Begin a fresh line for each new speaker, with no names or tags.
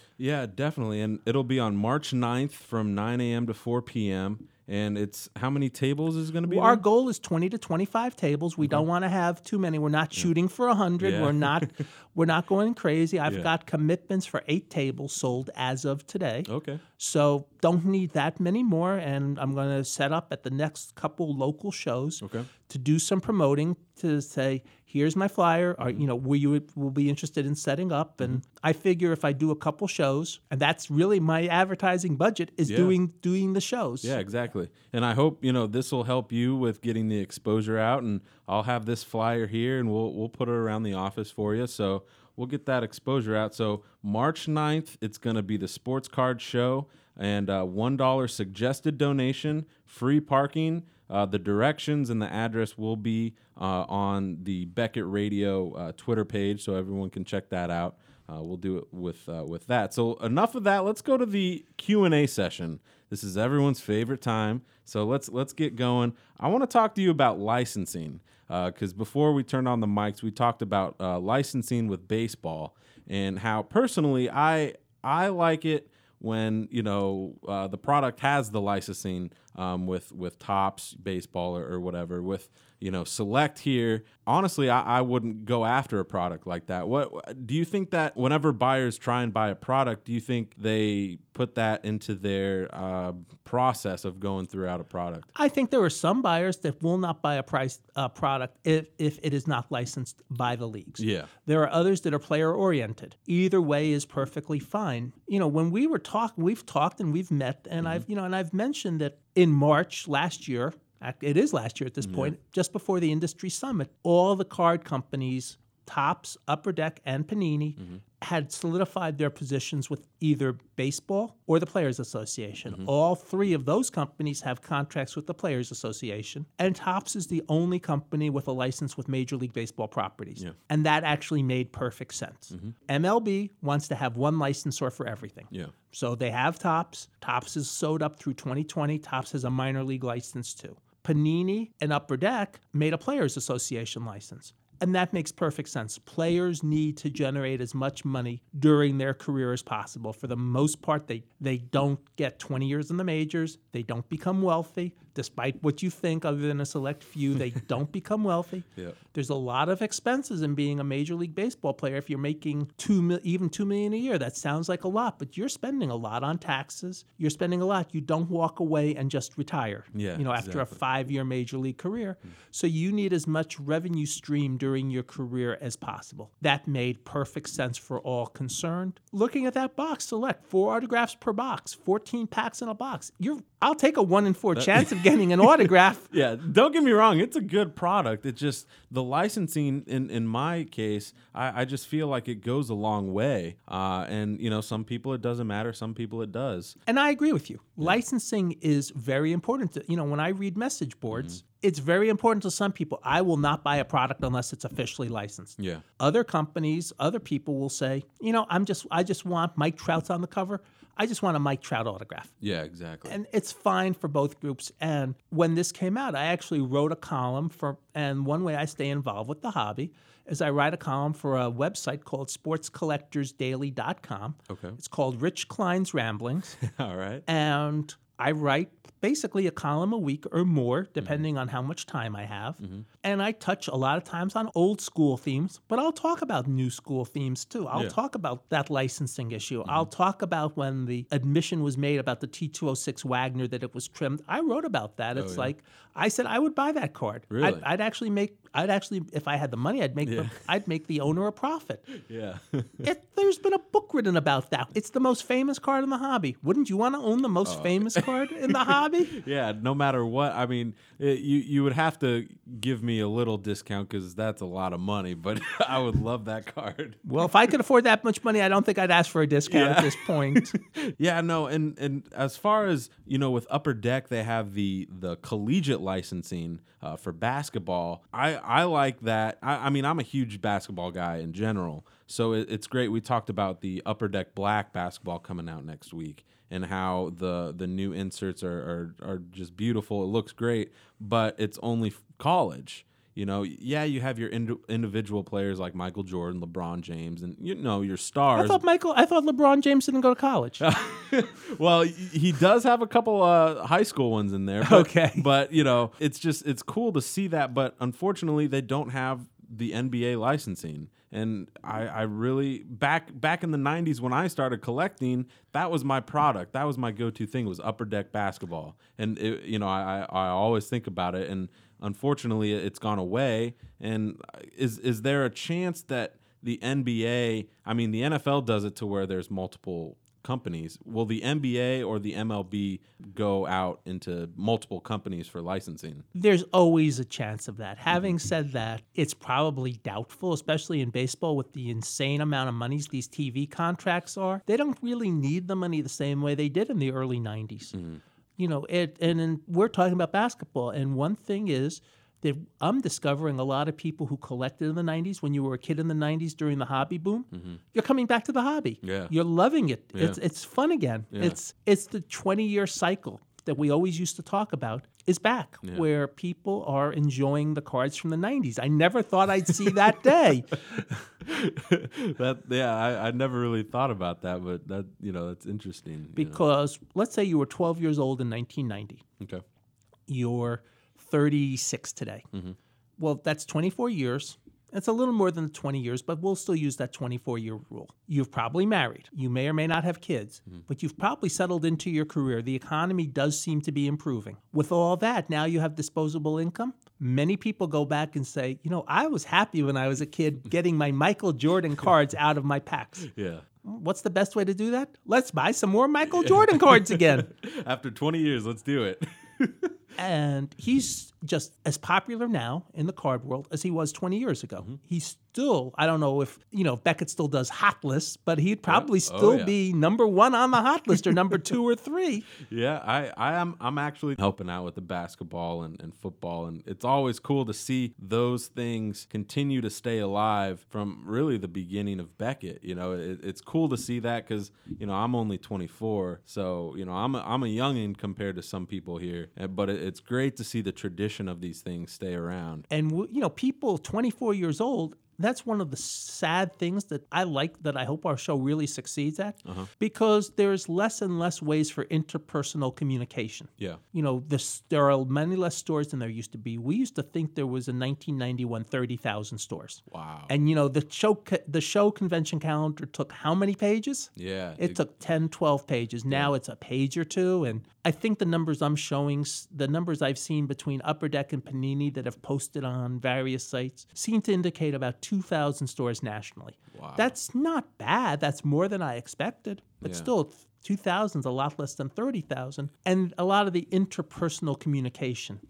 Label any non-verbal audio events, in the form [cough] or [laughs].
Yeah, definitely. And it'll be on March 9th from 9 a.m. to 4 p.m. And it's how many tables is going to be?
Our
there?
goal is 20 to 25 tables. We don't want to have too many. We're not shooting for 100.
Mm-hmm. Yeah. [laughs]
We're not we're not going crazy. I've
Yeah.
got commitments for 8 tables sold as of today.
okay.
So don't need that many more and I'm going to set up at the next couple local shows
Okay.
to do some promoting to say here's my flyer or you know will you will be interested in setting up and
Mm-hmm.
I figure if I do a couple shows and that's really my advertising budget is
Yeah.
doing doing the shows.
Yeah, exactly. And I hope, you know, this will help you with getting the exposure out. And I'll have this flyer here and we'll, we'll put it around the office for you. So we'll get that exposure out. So March 9th, it's going to be the sports card show and uh, $1 suggested donation, free parking. Uh, Uh, the directions and the address will be uh, on the Beckett Radio uh, Twitter page, so everyone can check that out. Uh, we'll do it with uh, with that. So enough of that. Let's go to the Q and A session. This is everyone's favorite time. So let's let's get going. I want to talk to you about licensing because before we turned on the mics, we talked about uh, licensing with baseball and how personally I I like it when you know uh, the product has the licensing um, with with tops baseball or, or whatever with you know select here honestly I, I wouldn't go after a product like that what do you think that whenever buyers try and buy a product do you think they put that into their uh, process of going throughout a product
I think there are some buyers that will not buy a price uh, product if, if it is not licensed by the leagues.
Yeah.
There are others that are player oriented. Either way is perfectly fine. You know, when we were talking, we've talked and we've met, and I've you know, and I've mentioned that in March last year, act- it is last year at this point, just before the industry summit, all the card companies, Tops, Upper Deck, and Panini. Had solidified their positions with either baseball or the Players Association. All three of those companies have contracts with the Players Association, and Tops is the only company with a license with Major League Baseball properties. And that actually made perfect sense. MLB wants to have one licensor for everything.
yeah
So they have Tops. Tops is sewed up through 2020. Tops has a minor league license too. Panini and Upper Deck made a Players Association license. And that makes perfect sense. Players need to generate as much money during their career as possible. For the most part, they, they don't get 20 years in the majors. They don't become wealthy, despite what you think, other than a select few.
[laughs]
They don't become wealthy.
Yeah.
There's a lot of expenses in being a major league baseball player. If you're making two mil, even two million a year, that sounds like a lot, but you're spending a lot on taxes. You're spending a lot. You don't walk away and just retire.
Yeah,
you know, after a five-year major league career, so you need as much revenue stream during your career as possible. That made perfect sense for all concerned. Looking at that box, select four autographs per box, 14 packs in a box. You're, I'll take a one in four chance of getting an autograph.
Yeah, don't get me wrong. It's a good product. It just the licensing in in my case, I, I just feel like it goes a long way. Uh, and you know, some people it doesn't matter. Some people it does.
And I agree with you. Licensing is very important. To, you know, when I read message boards,
Mm-hmm.
it's very important to some people. I will not buy a product unless it's officially licensed.
Yeah,
Other companies, other people will say, you know, I'm just I just want Mike Trout's on the cover. I just want a Mike Trout autograph.
yeah, exactly.
And it's fine for both groups. And when this came out, I actually wrote a column for, and one way I stay involved with the hobby is I write a column for a website called sportscollectorsdaily.com.
Okay.
It's called Rich Klein's Ramblings
[laughs] All right.
and I write basically a column a week or more, depending on how much time I have.
Mm-hmm.
And I touch a lot of times on old school themes, but I'll talk about new school themes too. I'll
Yeah. Mm-hmm.
talk about that licensing issue. I'll talk about when the admission was made about the T206 Wagner that it was trimmed. I wrote about that. It's like I said I would buy that card.
Oh, Really?
I'd, I'd actually make. I'd actually, if I had the money, I'd make. The, I'd make the owner a profit
Yeah, [laughs]
it, there's been a book written about that. It's the most famous card in the hobby. Wouldn't you want to own the most famous card in the hobby?
yeah. No matter what, I mean, it, you you would have to give me a little discount because that's a lot of money. But [laughs] I would love that card.
Well, if I could afford that much money, I don't think I'd ask for a discount at this point.
yeah, no, and and as far as you know, with Upper Deck, they have the the collegiate licensing uh, for basketball. I I like that. I, I mean, I'm a huge basketball guy in general, so it, it's great. We talked about the Upper Deck Black basketball coming out next week, and how the the new inserts are are, are just beautiful. It looks great, but it's only f- college. You know, yeah, you have your ind- individual players like Michael Jordan, LeBron James, and you know your
I
stars.
thought Michael, I thought LeBron James didn't go to college.
Well, y- he does have a couple uh, high school ones in there. But,
Okay.
[laughs] but you know, it's just it's cool to see that. But unfortunately, they don't have the NBA licensing. And I, I really back back in the '90s when I started collecting, that was my product. That was my go-to thing was Upper Deck basketball. And it, you know, I, I I always think about it. And unfortunately, it's gone away. And uh, is is there a chance that the NBA, I mean, the NFL does it to where there's multiple companies. Will the NBA or the MLB go out into multiple companies for licensing? [laughs]
There's always a chance of that. Having said that, it's probably doubtful, especially in baseball with the insane amount of monies these TV contracts are. They don't really need the money the same way they did in the early 90s. you know, it, and then we're talking about basketball. And one thing is that I'm discovering a lot of people who collected in the 90s when you were a kid in the 90s during the hobby boom. You're coming back to the hobby.
Mm-hmm. Yeah.
You're loving it. It's, it's fun again. It's, it's the 20 year cycle that we always used to talk about is back where people are enjoying the cards from the 90s. I never thought I'd see
[laughs]
that day.
that yeah, I, I never really thought about that, but that you know that's interesting. you know.
Because let's say you were 12 years old in 1990,
Okay.
you're 36 today. Well, that's 24 years. It's a little more than 20 years, but we'll still use that 24 year rule. You've probably married. You may or may not have kids, but you've probably settled into your career. The economy does seem to be improving. With all that, now you have disposable income. Many people go back and say, you know, I was happy when I was a kid getting my Michael Jordan cards out of my packs.
Yeah.
What's the best way to do that? Let's buy some more Michael Jordan cards again.
After 20 years, let's do it. [laughs]
And he's just as popular now in the card world as he was 20 years ago.
Mm-hmm.
He's still, I don't know if, you know, Beckett still does hot lists, but he'd probably
Oh,
still
yeah.
be number one on the hot list or
[laughs]
number two or three.
yeah, I, I am I'm actually helping out with the basketball and, and football and it's always cool to see those things continue to stay alive from really the beginning of Beckett. You know, it, it's cool to see that because, you know, I'm only 24. So, you know, I'm a, I'm a youngin' compared to some people here. uh, But it, it's great to see the tradition of these things stay around.
And, w- you know, people 24 years old, that's one of the sad things that I like that I hope our show really succeeds at
Uh-huh.
because there's less and less ways for interpersonal communication.
Yeah.
you know, this, there are many less stores than there used to be. We used to think there was in 1991 30,000 stores.
Wow.
And you know, the show ca- the show convention calendar took how many pages?
Yeah.
It took 10, 12 pages. Now it's a page or two. And I think the numbers I'm showing, s- the numbers I've seen between Upper Deck and Panini that have posted on various sites, seem to indicate about 2,000 stores nationally.
Wow.
That's not bad. That's more than I expected. But
Yeah.
still, 2,000 is a lot less than 30,000. And a lot of the interpersonal communication.